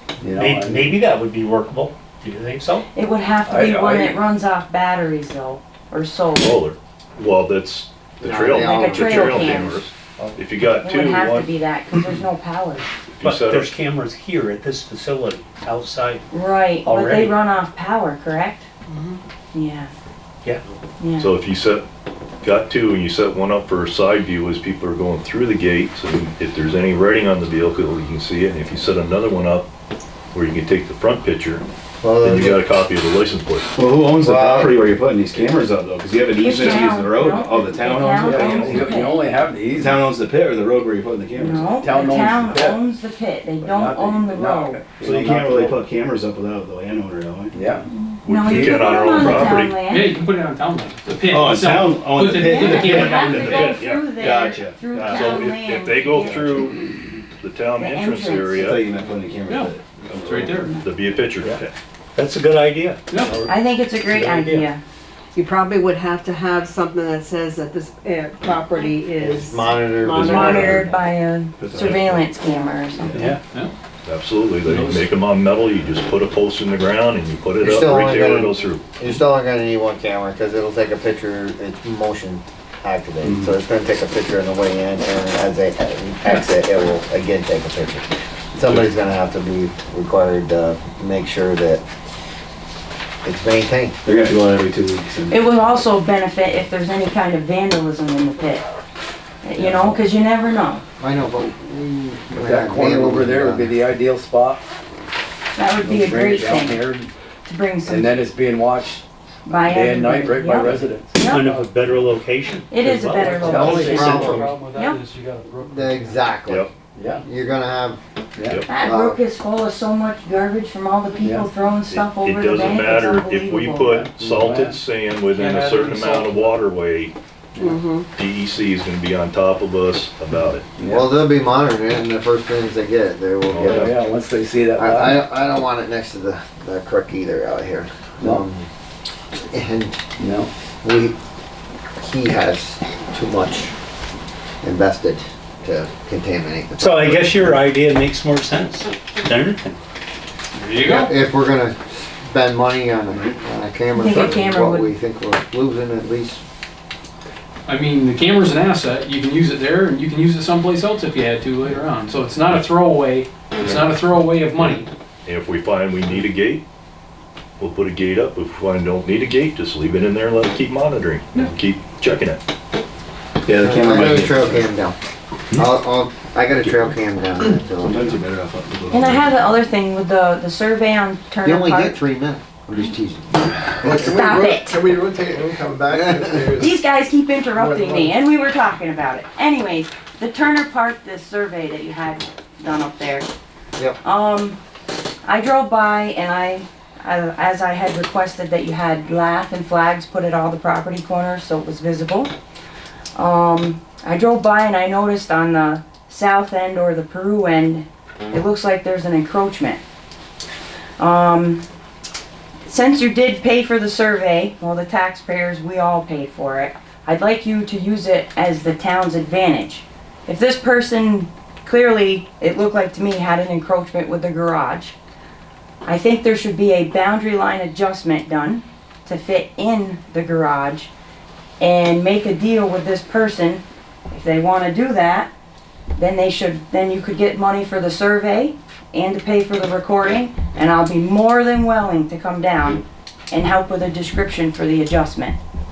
You know, maybe, I- maybe that would be workable. Do you think so? It would have to be I- one I- that runs off batteries though, or solar. roller. Well, that's the trail, they all- the Like a trail trail cam. cameras. If you got It two, would have to one, be that, because there's no power. if you But set there's up, cameras here at this facility outside. Right, but they Already. run off power, correct? Yeah. Yeah. Yeah, so if you set, got two and you set one up for a side view as people are going through the gates, and if there's any writing on the vehicle, you can see it, and if you set another one up where you can take the front picture, Well, then you got a copy of the license plate. Well, who owns the Well, I- property where you're putting these cameras up though? Because you have an The easement to use town, the road. no? Oh, the town The owns town Yeah, owns it? you you only have The these. town owns the pit or the road where you're putting the cameras? up? no, the Town owns town the pit. owns the pit, they but don't not own the not- road. So you can't really put cameras up without the landowner, though, eh? Yeah. We No, you can't can put on our them own on the property. town Yeah, land. you can put it on town, like, the pit. Oh, it's itself. town, oh, Put the pit. Put the Yeah, camera They down have I'm the to the go pit. pit, yeah. through Gotcha, there, through gotcha. So town if, land. if they go to get- through the town The entrance. entrance I thought area, you meant putting the camera No. up. It's right there. there'd be a picture. Yeah. That's a good idea. Yeah. I think it's a great Good idea. idea. You probably would have to have something that says that this uh, property is monitor. Monitored by a surveillance camera or something. Yeah. Absolutely, they can make them on metal, you just put a post in the ground and you put it You're up still right only there where it gonna- goes through. You're still only gonna need one camera, because it'll take a picture, it's motion Mm-hmm. activated, so it's gonna take a picture on the way in, and as they exit, it will again take a picture. Somebody's gonna have to be required to make sure that it's maintained. They're gonna have to go out every two weeks and. It would also benefit if there's any kind of vandalism in the pit. You know, because you never know. I know, but we. But that corner over there would be the ideal spot. That would be a Bring it great down thing here, to bring some And then it's being watched by day and night right everybody. by Yep. residents. Kind of a better location. It as is a well. better The only location. problem, with Yeah. that is you got a brook. exactly, Yep. Yeah, you're gonna have, yeah. That Wow. brook is full of so much garbage from all the people uh, Yeah. throwing stuff It over it the doesn't bank. matter if we put Yeah. salted sand within Can't a add certain any amount salt. of waterway, Mhm. DEC is gonna be on top of us about it. well, they'll be monitoring it, and the first things they get, they will Oh, get Oh, it. Yeah, once they see that. I, I, I don't want it next to the, the crook either out here. No. Um, And No, we, he has too much invested to contaminate the. So I guess your idea makes more sense than anything. There you go. If we're gonna spend money on a, on a camera, Think a for camera what would- we think we're losing at least, I mean, the camera's an asset. You can use it there and you can use it someplace else if you had to later on. So it's not a throwaway, it's not a throwaway of money. If we find we need a gate, we'll put a gate up. If we find don't need a gate, just leave it in there and let it keep monitoring, keep checking it. Yeah, the I camera got might a get. trail cam down. I'll, I'll, I got a trail cam down there, so. Sometimes you're better off. up to the- And I had the other thing with the, the survey on You Turner only get Park. three minutes, I'm just teasing. Stop it. Can we rotate and come back if there's? These guys keep interrupting me, and we were talking about it. Anyways, the Turner Park, this survey that you had done up there. Yep. Um, I drove by and I, I- as I had requested that you had lath and flags put at all the property corners so it was visible. Um, I drove by and I noticed on the south end or the Peru end, it looks like there's an encroachment. Um, since you did pay for the survey, well, the taxpayers, we all paid for it, I'd like you to use it as the town's advantage. If this person clearly, it looked like to me, had an encroachment with the garage, I think there should be a boundary line adjustment done to fit in the garage and make a deal with this person. If they want to do that, then they should, then you could get money for the survey and to pay for the recording, and I'll be more than willing to come down and help with a description for the adjustment.